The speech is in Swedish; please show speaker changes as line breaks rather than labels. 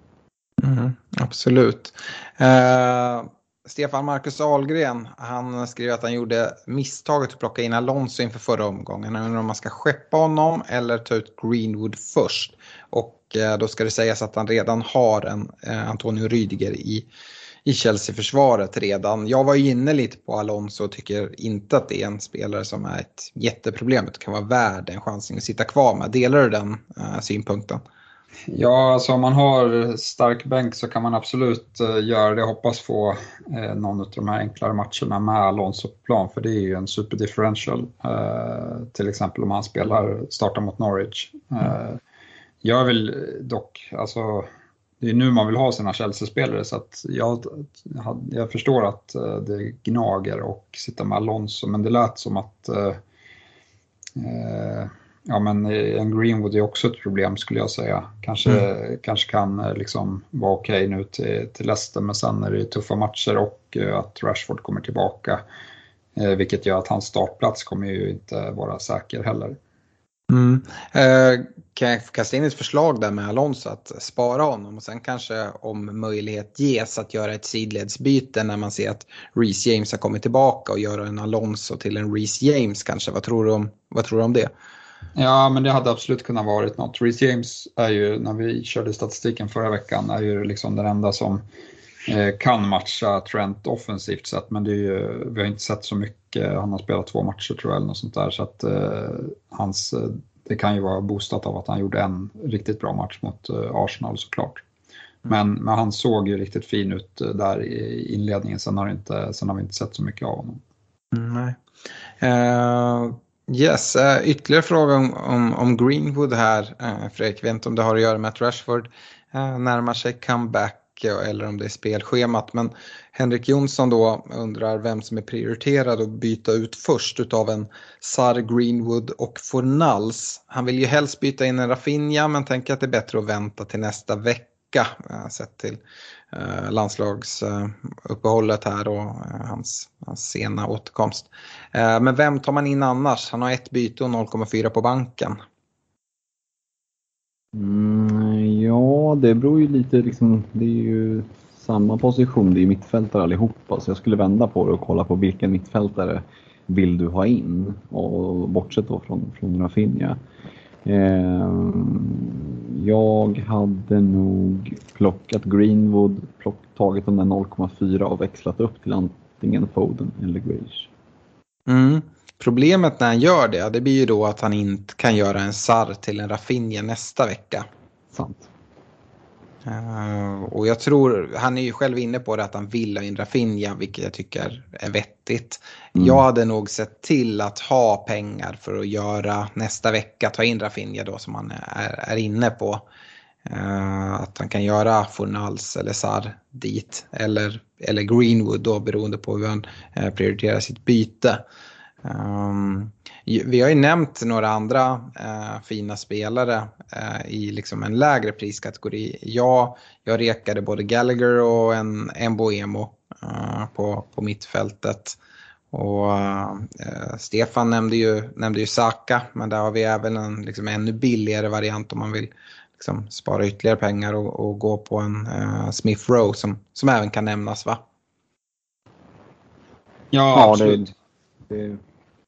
Mm, absolut. Uh... Stefan Marcus Ahlgren, han skrev att han gjorde misstaget att plocka in Alonso inför förra omgången. Han undrar om man ska skeppa honom eller ta ut Greenwood först. Och eh, då ska det sägas att han redan har en eh, Antonio Rydiger i, i Chelsea-försvaret redan. Jag var inne lite på Alonso och tycker inte att det är en spelare som är ett jätteproblem. Det kan vara värd en chansning att sitta kvar med. Delar du den uh, synpunkten?
Ja, alltså om man har stark bänk så kan man absolut uh, göra det. Hoppas få uh, någon av de här enklare matcherna med Alonso på plan, för det är ju en superdifferential. Uh, till exempel om han spelar, startar mot Norwich. Uh, jag vill dock, alltså det är nu man vill ha sina Chelsea-spelare så att jag, jag förstår att det gnager och sitta med Alonso, men det lät som att Ja, men en Greenwood är också ett problem skulle jag säga. Kanske, mm. kanske kan eh, liksom vara okej okay nu till, till Leicester, men sen är det tuffa matcher och eh, att Rashford kommer tillbaka. Eh, vilket gör att hans startplats kommer ju inte vara säker heller.
Mm. Eh, kan jag kasta in ett förslag där med Alonso att spara honom och sen kanske om möjlighet ges att göra ett sidledsbyte när man ser att Reece James har kommit tillbaka och göra en Alonso till en Reece James kanske. Vad tror du om, vad tror du om det?
Ja, men det hade absolut kunnat varit något. Reece James är ju, när vi körde statistiken förra veckan, är ju liksom den enda som eh, kan matcha Trent offensivt sett, men det är ju, vi har inte sett så mycket. Han har spelat två matcher tror jag, eller något sånt där, så att eh, hans, eh, det kan ju vara boostat av att han gjorde en riktigt bra match mot eh, Arsenal såklart. Men, men han såg ju riktigt fin ut eh, där i inledningen, sen har, inte, sen har vi inte sett så mycket av honom.
Mm, nej. Uh... Yes, uh, ytterligare fråga om, om, om Greenwood här, uh, Fredrik. Jag vet inte om det har att göra med att Rashford uh, närmar sig comeback eller om det är spelschemat. Men Henrik Jonsson då undrar vem som är prioriterad att byta ut först utav en Sar Greenwood och Fornals. Han vill ju helst byta in en Rafinha men tänker att det är bättre att vänta till nästa vecka. sett till Eh, landslagsuppehållet här och eh, hans, hans sena återkomst. Eh, men vem tar man in annars? Han har ett byte och 0,4 på banken.
Mm, ja, det beror ju lite liksom, det är ju samma position, det är mittfältare allihopa. Så jag skulle vända på det och kolla på vilken mittfältare vill du ha in? Och bortsett då från, från Rafinha. Eh, jag hade nog plockat Greenwood, plock, tagit de där 0,4 och växlat upp till antingen Foden eller Grealish.
Mm. Problemet när han gör det, det blir ju då att han inte kan göra en SAR till en Rafinha nästa vecka.
Sant.
Uh, och jag tror, han är ju själv inne på det att han vill ha in Rafinha, vilket jag tycker är vettigt. Mm. Jag hade nog sett till att ha pengar för att göra nästa vecka, ta in Rafinha då som han är, är inne på. Uh, att han kan göra Fornals eller Sar dit, eller, eller Greenwood då beroende på hur han uh, prioriterar sitt byte. Um, vi har ju nämnt några andra uh, fina spelare uh, i liksom en lägre priskategori. Jag, jag rekade både Gallagher och en, en Boemo uh, på, på mittfältet. Och Stefan nämnde ju, nämnde ju Saka, men där har vi även en liksom, ännu billigare variant om man vill liksom, spara ytterligare pengar och, och gå på en Smith Rowe som, som även kan nämnas va?
Ja, absolut.
Ja, det, det